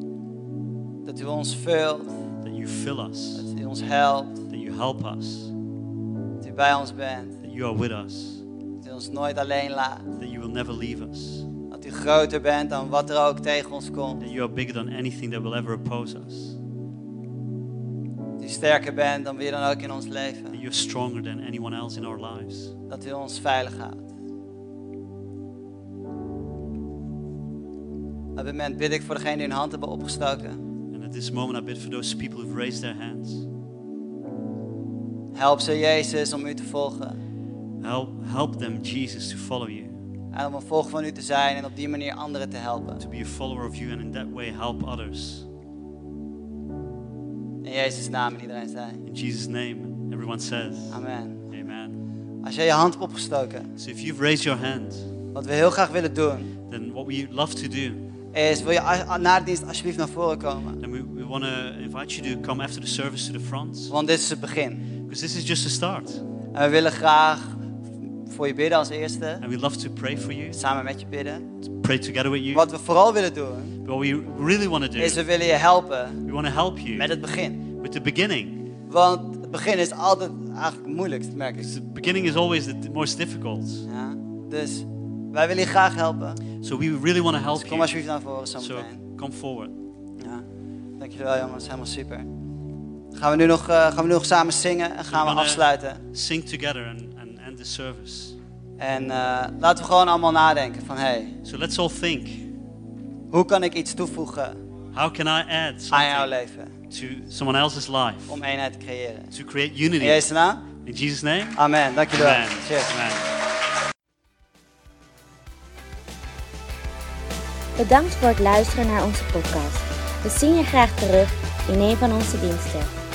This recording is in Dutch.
Dat u ons vult, that you fill us, dat u ons helpt, that you help us, dat u bij ons bent. that you are with us. Dat u ons nooit alleen laat. that you will never leave us, Dat u groter bent dan wat er ook tegen ons komt. that you are bigger than anything that will ever oppose us, Dat u sterker bent dan wie dan ook in ons that leven. you're stronger than anyone else in our lives. Dat u ons veilig houdt. Op dit moment bid ik voor degenen die hun hand hebben opgestoken. And at this moment, I bid for those people who've raised their hands. Help ze, Jezus, om u te volgen. Help, help them, Jesus, to follow you, En om een volger van u te zijn en op die manier anderen te helpen. to be a follower of you, and in that way help others. In Jezus' naam en iedereen zei. In Jesus' name, everyone says, Amen. Amen. Als jij je hand hebt opgestoken, So if you've raised your hand, wat we heel graag willen doen, then what we love to do, is wil je a- na de dienst alsjeblieft naar voren komen. then we, we want to invite you to come after the service to the front, Want dit is het begin. because this is just a start. En we willen graag voor je bidden als eerste. And we love to pray for you, Samen met je bidden. pray together with you. Wat we vooral willen doen, But what we really want to do, is we willen je helpen we want to help you met het begin. with the beginning. Want het begin is altijd eigenlijk het moeilijkst, merk ik. Because the beginning is always the most difficult. Ja? Dus wij willen je graag helpen. So we really want to help Dus you. kom alsjeblieft naar voren so zometeen. come forward. Ja. Dankjewel jongens, helemaal super. Gaan we nu nog, eh, gaan we nu nog samen zingen en gaan we gaan, eh, afsluiten. Sing together and, and end the service. En eh, laten we gewoon allemaal nadenken van, hé, hey, So let's all think. hoe kan ik iets toevoegen How can I add aan jouw something leven? to someone else's life Om eenheid te creëren. to create In unity? Jezus' naam? In Jesus' name? Amen, dankjewel. Amen. Cheers. Amen. Bedankt voor het luisteren naar onze podcast. We zien je graag terug in een van onze diensten.